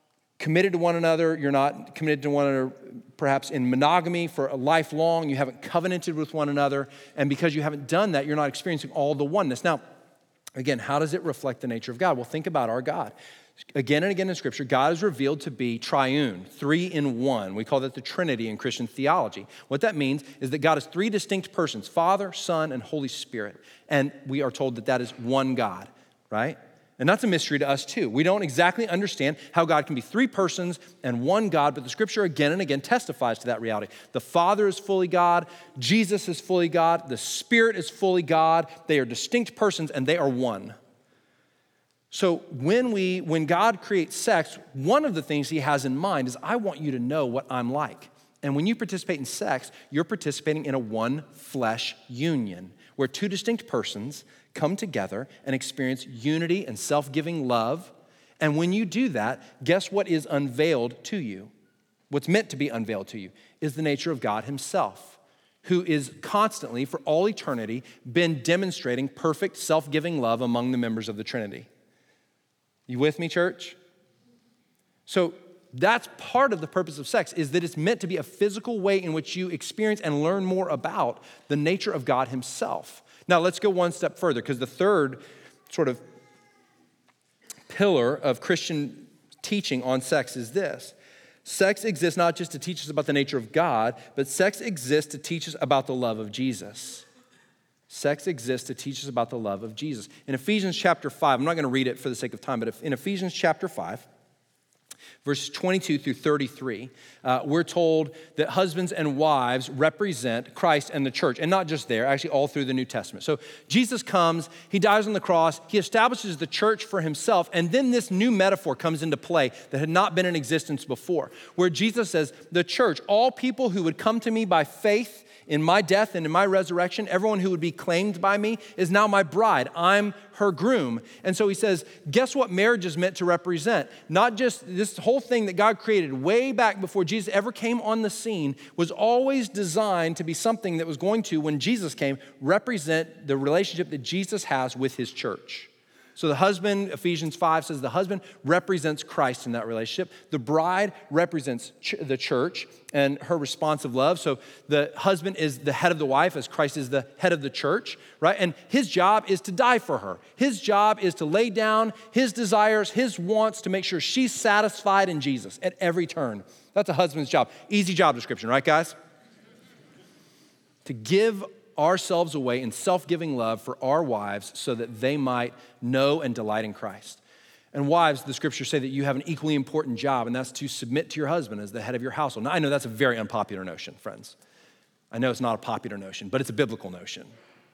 committed to one another, you're not committed to one another perhaps in monogamy for a lifelong, you haven't covenanted with one another, and because you haven't done that, you're not experiencing all the oneness. Now, Again, how does it reflect the nature of God? Well, think about our God. Again and again in Scripture, God is revealed to be triune, three in one. We call that the Trinity in Christian theology. What that means is that God is three distinct persons Father, Son, and Holy Spirit. And we are told that that is one God, right? And that's a mystery to us too. We don't exactly understand how God can be three persons and one God, but the scripture again and again testifies to that reality. The Father is fully God, Jesus is fully God, the Spirit is fully God. They are distinct persons and they are one. So when we when God creates sex, one of the things he has in mind is I want you to know what I'm like. And when you participate in sex, you're participating in a one flesh union where two distinct persons come together and experience unity and self giving love. And when you do that, guess what is unveiled to you? What's meant to be unveiled to you is the nature of God Himself, who is constantly, for all eternity, been demonstrating perfect self giving love among the members of the Trinity. You with me, church? So, that's part of the purpose of sex is that it's meant to be a physical way in which you experience and learn more about the nature of God himself now, let's go one step further because the third sort of pillar of Christian teaching on sex is this sex exists not just to teach us about the nature of God, but sex exists to teach us about the love of Jesus. Sex exists to teach us about the love of Jesus. In Ephesians chapter 5, I'm not going to read it for the sake of time, but in Ephesians chapter 5, verses 22 through 33, uh, we're told that husbands and wives represent Christ and the church, and not just there, actually, all through the New Testament. So Jesus comes, he dies on the cross, he establishes the church for himself, and then this new metaphor comes into play that had not been in existence before, where Jesus says, The church, all people who would come to me by faith in my death and in my resurrection, everyone who would be claimed by me is now my bride. I'm her groom. And so he says, guess what marriage is meant to represent? Not just this whole thing that God created way back before Jesus ever came on the scene was always designed to be something that was going to, when Jesus came, represent the relationship that Jesus has with his church. So the husband, Ephesians 5 says the husband represents Christ in that relationship. The bride represents ch- the church and her responsive love. So the husband is the head of the wife as Christ is the head of the church, right? And his job is to die for her. His job is to lay down his desires, his wants to make sure she's satisfied in Jesus at every turn. That's a husband's job. Easy job description, right, guys? To give ourselves away in self giving love for our wives so that they might know and delight in Christ. And wives, the scriptures say that you have an equally important job, and that's to submit to your husband as the head of your household. Now, I know that's a very unpopular notion, friends. I know it's not a popular notion, but it's a biblical notion.